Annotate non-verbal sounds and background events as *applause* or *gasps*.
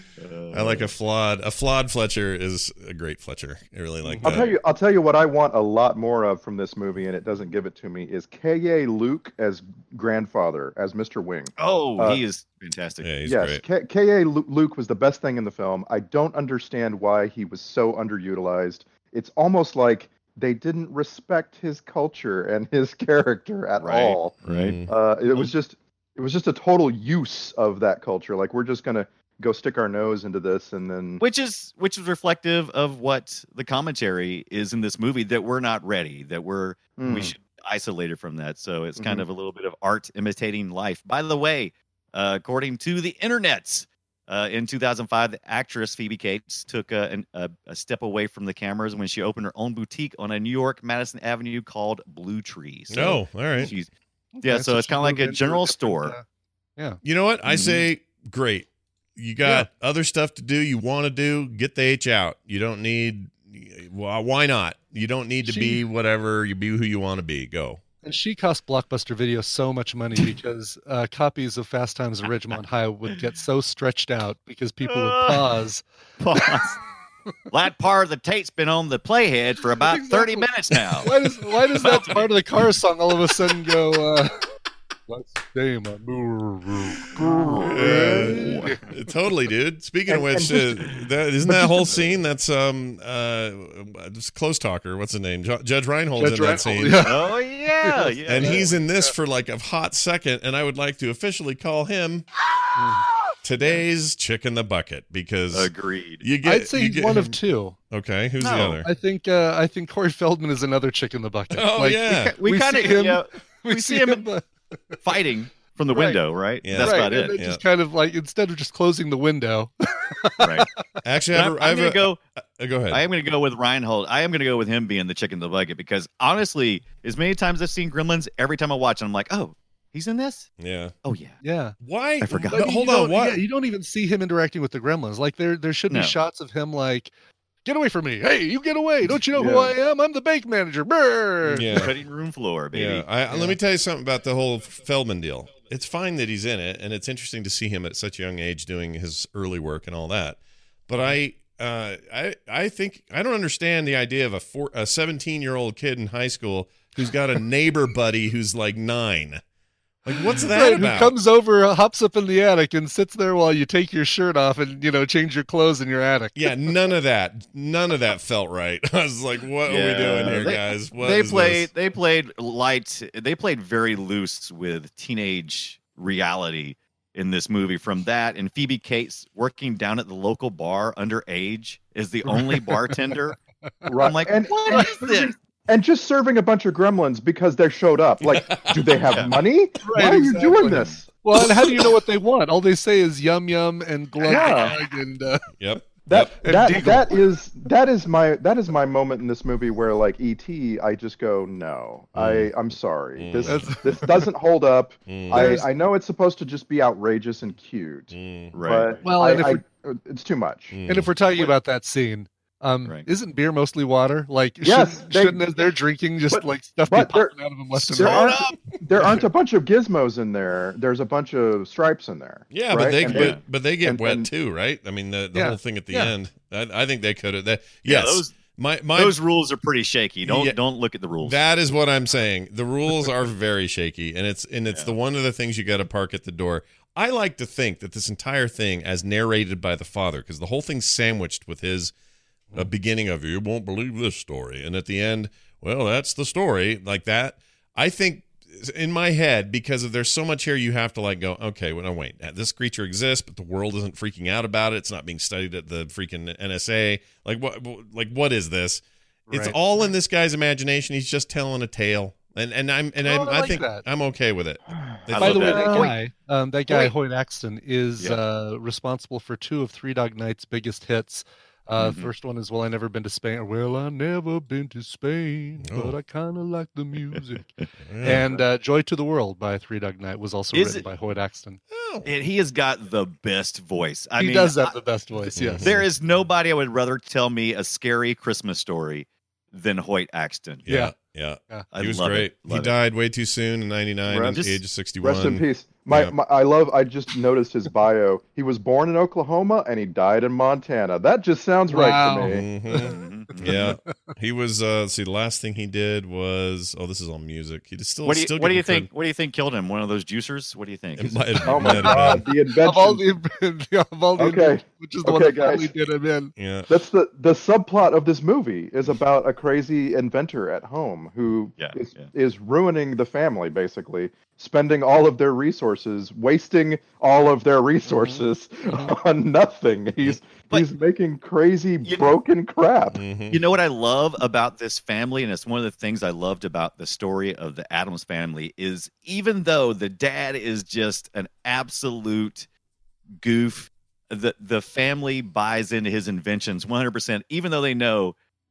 like a flawed a flawed Fletcher is a great Fletcher. I really like I'll that. tell you. I'll tell you what I want a lot more of from this movie, and it doesn't give it to me. Is K.A. Luke as grandfather, as Mr. Wing? Oh, Uh, he is fantastic. Yeah, he's yes, great. K- K.A. Lu- Luke was the best thing in the film. I don't understand why he was so underutilized. It's almost like they didn't respect his culture and his *laughs* character at Right. all. Right. *laughs* Mm. Uh, it was just, it was just a total use of that culture. Like we're just gonna go stick our nose into this, and then which is which is reflective of what the commentary is in this movie that we're not ready that we're Hmm. we Mm. should be isolated from that so it's Mm-hmm. kind of a little bit of art imitating life by the way uh, according to the internets uh, in 2005 the actress phoebe cates took a, an, a, a step away from the cameras when she opened her own boutique on a new york madison avenue called blue tree so No, all right. she's Yeah, so it's she kinda like moved a into general different, store. uh, You know what? I Mhm. say great. you got other stuff to do you want to do get the h out you don't need well, why not you don't need to She- be whatever you be who you want to be go And she cost Blockbuster Video so much money because uh, copies of Fast Times at *laughs* Ridgemont High would get so stretched out because people would Uh, pause. Pause. that part of the tape's been on the playhead for about 30 Exactly. minutes now. Why does why does that part of the Cars song all of a sudden go? Uh, Let's stay my Uh, totally, dude. Speaking of which, uh, that, isn't that whole scene? That's um, uh, this close talker. What's the name? Ju- Judge Reinhold's in that scene, *laughs* Oh, yeah. yeah and he's in this for like a hot second. And I would like to officially call *gasps* him today's chick in the bucket because agreed. you get. I'd say you get one him- of two. Okay, who's the No. other? I think uh, I think Corey Feldman is another chick in the bucket. oh Like, yeah, We, We kind of see him- yeah, *laughs* we, see him. uh, fighting from the Right. window, right? Yeah. That's right, about and it. then Just kind of like instead of just closing the window, Right. actually, I And have I'm, a- I I'm have gonna a. go. uh, Go ahead. I am gonna go with Reinhold. I am gonna go with him being the chicken in the bucket because honestly, as many times I've seen Gremlins, every time I watch it, I'm like, oh, he's in this. yeah. Oh yeah. yeah. Why? I forgot. but But you hold on. don't- Why? yeah, you don't even see him interacting with the gremlins. Like there, there should be No. shots of him like, "Get away from me! Hey, you get away! Don't you know Yeah. who I am? I'm the bank manager." Brr. yeah. Cutting room floor, baby. Yeah, I, let me tell you something about the whole Feldman deal. It's fine that he's in it, and it's interesting to see him at such a young age doing his early work and all that. But I, uh, I, I think I don't understand the idea of a four, a seventeen-year-old kid in high school who's got a neighbor buddy who's like nine. Like, what's that Right, who about? comes over, uh, hops up in the attic, and sits there while you take your shirt off and you know change your clothes in your attic. yeah, none of that. None of that felt right. *laughs* I was like, what are we doing Yeah, here, they- guys? What they is played. this? They played light. They played very loose with teenage reality in this movie. From that, and Phoebe Cates working down at the local bar underage is *laughs* the *laughs* only bartender. Right. I'm like, and, what is this? and just serving a bunch of gremlins because they showed up. Like, do they have Yeah. money? Why are you exactly. doing this? Well, and how do you know what they want? All they say is yum yum and glug Yeah. glug and *laughs* uh, Yep. That And that Deagle. that is that is my that is my moment in this movie where like ET, I just go no, I I'm sorry, Mm. this That's- this doesn't hold up. Mm, I There's- I know it's supposed to just be outrageous and cute, mm, Right. but Well, I, and if I- it's too much. mm. And if we're talking about that scene, um, Right. isn't beer mostly water? Like, Yes, shouldn't, they- shouldn't as they're drinking just But- like stuff be but they're- popping out of them left and There right? aren't there aren't a bunch of gizmos in there. There's a bunch of stripes in there. Yeah, right? but they And but, but they get and- wet and- too, right? I mean, the, the Yeah. whole thing at the Yeah. end. I, I think they could have. That Yeah, yes, those my my those rules are pretty shaky. Don't Yeah. don't look at the rules. that is what I'm saying. The rules are very shaky, and it's and it's Yeah. the one of the things you got to park at the door. I like to think that this entire thing, as narrated by the father, because the whole thing's sandwiched with his Mm. uh, beginning of you won't believe this story, and at the end, well, that's the story, like that. I think in my head because of there's so much here you have to like go okay well no wait uh, this creature exists but the world isn't freaking out about it it's not being studied at the freaking NSA like what like what is this it's Right. all in this guy's imagination he's just telling a tale and and I'm and Oh, I'm, I I, like think that. I'm okay with it They I By thought the way, love that that. guy, um, that guy Wait. Hoyt Axton is Yeah. uh, responsible for two of Three Dog Night's biggest hits. Uh, Mhm. First one is "Well, I Never Been to Spain." Or, well, I never been to Spain, but Oh. I kind of like *laughs* the music. Yeah. and uh, "Joy to the World" by Three Dog Night was also Is written it- by Hoyt Axton. Oh. And he has got the best voice. I he mean, does have I- the best voice. Yes, there is nobody I would rather tell me a scary Christmas story than Hoyt Axton. yeah yeah I he was love great It. he Love it. died way too soon in 99 at Rest- the age of 61 Rest in peace. My, Yeah. my, I love. I just noticed his bio. He was born in Oklahoma and he died in Montana. That just sounds right Wow. to me. Mhm. *laughs* Mhm, mhm. yeah he was uh let's see the last thing he did was oh this is all music he just still What do still you What do getting you think? What do you think killed him? One of those juicers? What do you think? credit. It might have- Oh my might have God, been. the of all invention. the, *laughs* of all the Okay, which is the one Okay, that finally guys. did him in. yeah that's the the subplot of this movie is about a crazy inventor at home who Yeah, is yeah. is ruining the family basically, spending all of their resources, wasting all of their resources *laughs* on nothing. He's But- he's making crazy You- broken crap. Mhm. You know what I love about this family, and it's one of the things I loved about the story of the Adams family is even though the dad is just an absolute goof, the the family buys into his inventions 100%, even though they know